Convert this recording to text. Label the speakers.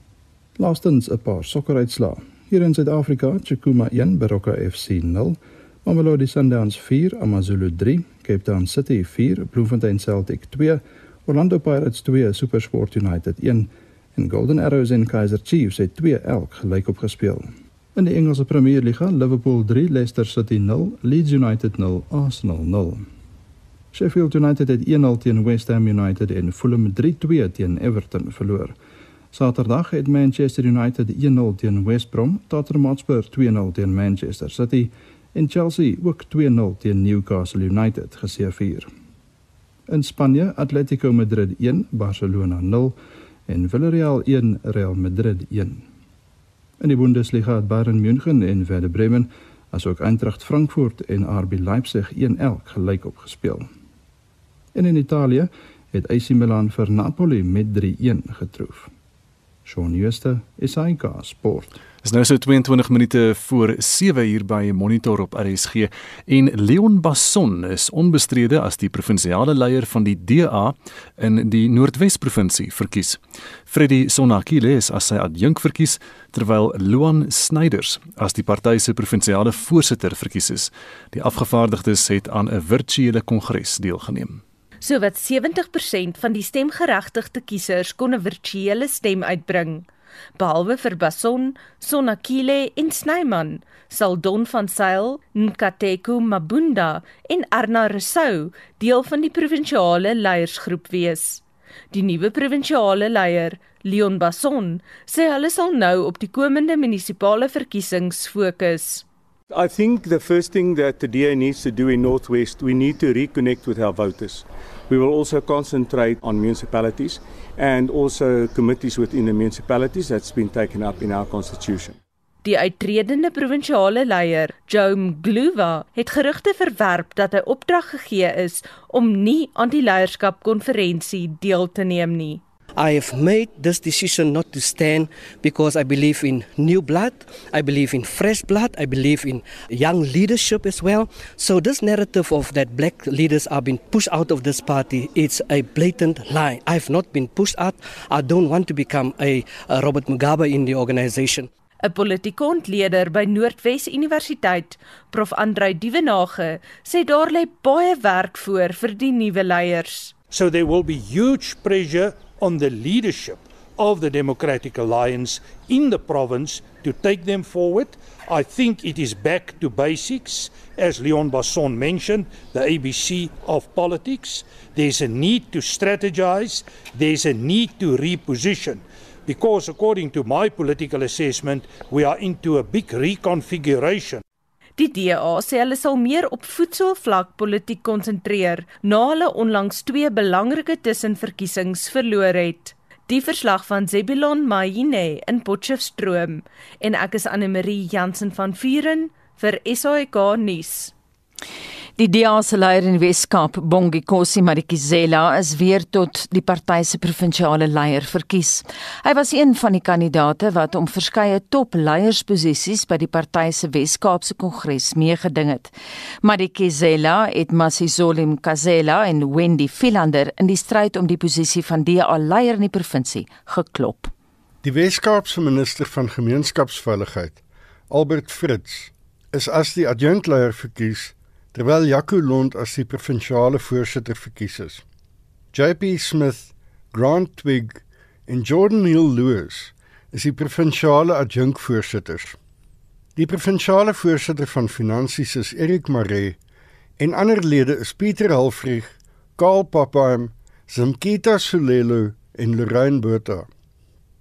Speaker 1: Laastens 'n paar sokkeruitslae. Hier in Suid-Afrika, Chukuma 1 Baroka FC 0, Mamelodi Sundowns 4 AmaZulu 3, Cape Town City 4, Bloemfontein Celtic 2, Orlando Pirates 2, SuperSport United 1 en Golden Arrows en Kaizer Chiefs het 2 elk gelyk opgespeel. In die Engelse Premier Liga, Liverpool 3, Leicester City 0, Leeds United 0, Arsenal 0. Sheffield United het 1-0 teen West Ham United en Fulham 3-2 teen Everton verloor. Saterdag het Manchester United 1-0 teen West Brom, Tottenham Hotspur 2-0 teen Manchester City en Chelsea ook 2-0 teen Newcastle United geseëvier. In Spanje, Atletico Madrid 1, Barcelona 0 en Villarreal 1, Real Madrid 1. In die Bundesliga het Bayern München en Werder Bremen asook Eintracht Frankfurt en RB Leipzig 1-1 gelyk opgespeel. En in Italië het AC Milan vir Napoli met 3-1 getroof. Shaun Schuster, SAK Sport.
Speaker 2: Dis nou so 22 minute voor 7 uur by Monitor op RSG en Leon Basson is onbestrede as die provinsiale leier van die DA in die Noordwes provinsie verkies. Freddy Sonakile is as sy adjunk verkies terwyl Luan Snyders as die party se provinsiale voorsitter verkies is. Die afgevaardigdes het aan 'n virtuele kongres deelgeneem.
Speaker 3: Sowat 70% van die stemgeregtigde kiesers kon 'n virtuele stem uitbring. Behalwe vir Bason, Sonakile en Snyman, sal Don van Sail, Nkateko Mabunda en Arna Resou deel van die provinsiale leiersgroep wees. Die nuwe provinsiale leier, Leon Bason, sê hulle sal nou op die komende munisipale verkiesings fokus.
Speaker 4: I think the first thing that the DA needs to do in Northwest, we need to reconnect with our voters. We will also concentrate on municipalities and also committees within the municipalities that's been taken up in our constitution.
Speaker 3: Die uitredende provinsiale leier, Joe Mgluva, het gerugte verwerp dat hy opdrag gegee is om nie aan die leierskapkonferensie deel te neem nie.
Speaker 5: I have made this decision not to stand because I believe in new blood, I believe in fresh blood, I believe in young leadership as well. So this narrative of that black leaders are being pushed out of this party, it's a blatant lie. I've not been pushed out. I don't want to become a, a Robert Mugabe in the organization.
Speaker 3: 'n Politieke ontleder by Noordwes Universiteit, Prof Andrei Dievenage, sê daar lê baie werk voor vir die nuwe leiers.
Speaker 6: So there will be huge pressure on the leadership of the Democratic Alliance in the province to take them forward. I think it is back to basics, as Leon Basson mentioned, the ABC of politics. There's a need to strategize, there's a need to reposition. Because, according to my political assessment, we are into a big reconfiguration.
Speaker 3: Die DA sê hulle sal meer op voedselvlak politiek konsentreer na hulle onlangs twee belangrike tussenverkiesings verloor het. Die verslag van Zebulon Mayine in Potchefstroom en ek is Anne Marie Jansen van Vuren vir SAK nuus.
Speaker 7: Die DA se leier in Weskaap, Bongi Kosi Madikizela, is weer tot die party se provinsiale leier verkies. Hy was een van die kandidaate wat om verskeie topleiersposisies by die party se Weskaapse kongres meegeding het. Madikizela het Masizole Mkazela en Wendy Philander in die stryd om die posisie van DA leier in die provinsie geklop.
Speaker 8: Die Weskaapse minister van gemeenskapsveiligheid, Albert Fritz, is as die adjunkleier verkies terwyl Jaco Lond as die provinsiale voorsitter verkies is. JP Smith, Grant Twig en Jordan Hill Lewis is die provinsiale adjunkvoorsitters. Die provinsiale voorsitter van finansies is Erik Maree en ander lede is Pieter Halfrich, Karl Papheim, Zimkita Sulelo en Lorraine Botha.